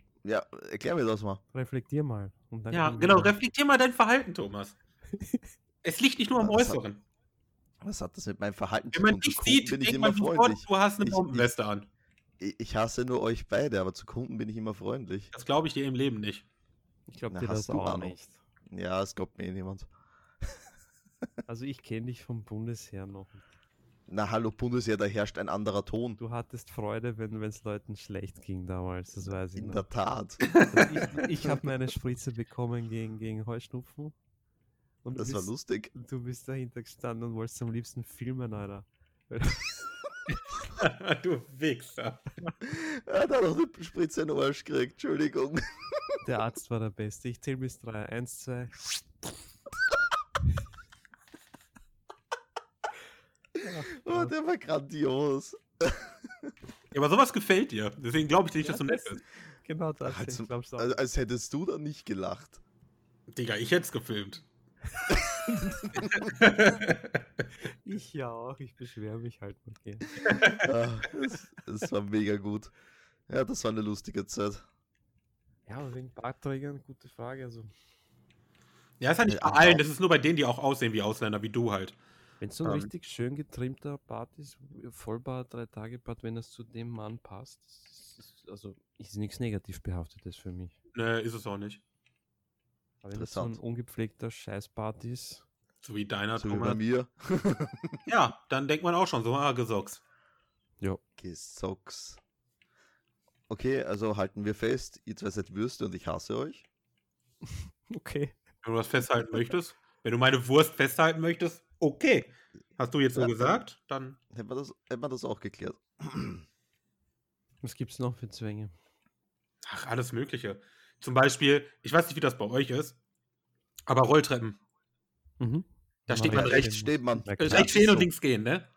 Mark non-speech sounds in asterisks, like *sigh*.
Ja, erklär mir das mal. Reflektier mal. Und dann Ja, kommen genau. wir wieder. Reflektier mal dein Verhalten, Thomas. es liegt nicht nur am Ja, das hat- Äußeren. Was hat das mit meinem Verhalten Wenn man Zu dich Kunden sieht, bin ich denkt immer man sofort, freundlich. du hast eine Ich- Bombenweste an. Ich ich hasse nur euch beide, aber zu Kunden bin ich immer freundlich. Das glaube ich dir im Leben nicht. *laughs* Ich glaube Na, dir hast das du auch Ahnung. nicht. Ja, es glaubt mir eh niemand. Also ich kenne dich vom Bundesheer noch. Na hallo Bundesheer, da herrscht ein anderer Ton. Du hattest Freude, wenn es Leuten schlecht ging damals, das weiß ich In noch. der Tat. Ich, ich habe meine Spritze bekommen gegen, gegen Heuschnupfen. Und du Das war bist, lustig. Du bist dahinter gestanden und wolltest am liebsten filmen, Alter. du Wichser. Er hat auch noch eine Spritze in den Arsch gekriegt. Entschuldigung. Der Arzt war der Beste. Ich zähle bis drei. Eins, zwei. Genau Oh, der war grandios. Ja, aber sowas gefällt dir. Deswegen glaube ich dir nicht, Ja, dass du nett das- bist. Genau das. Halt ich zum- glaub's auch. Also, als hättest du da nicht gelacht. Digga, ich hätte es *laughs* gefilmt. ich ja auch. Ich beschwere mich halt mal. gern. Ah, das, das war mega gut. Ja, das war eine lustige Zeit. Ja, aber wegen Bartträgern, gute Frage. Also, ja, ist ja nicht bei Ja, allen. auch. Das ist nur bei denen, die auch aussehen wie Ausländer, wie du halt. wenn so ein Ähm. richtig schön getrimmter Bart ist, Vollbart, drei Tage Bart, wenn das zu dem Mann passt, das ist, also ist nichts negativ behaftetes für mich. Ne, ist es auch nicht. Aber wenn das so ein Interessant. ungepflegter Scheißbart ist, So wie deiner, So wie bei Thomas. mir. Ja, dann denkt man auch schon so, ah, gesocks. Gesocks. Okay, also halten wir fest, ihr zwei seid Würste und ich hasse euch. okay. Wenn du das festhalten möchtest, wenn du meine Wurst festhalten möchtest, okay. Hast du jetzt so Ja. gesagt, dann Hätten wir das, hätten wir das auch geklärt. Was gibt's noch für Zwänge? ach, alles Mögliche. Zum Beispiel, ich weiß nicht, wie das bei euch ist, aber Rolltreppen. Mhm. Da steht man Wer rechts rechts steht, man. Ja, Äh, klar. Rechts stehen und links gehen, ne?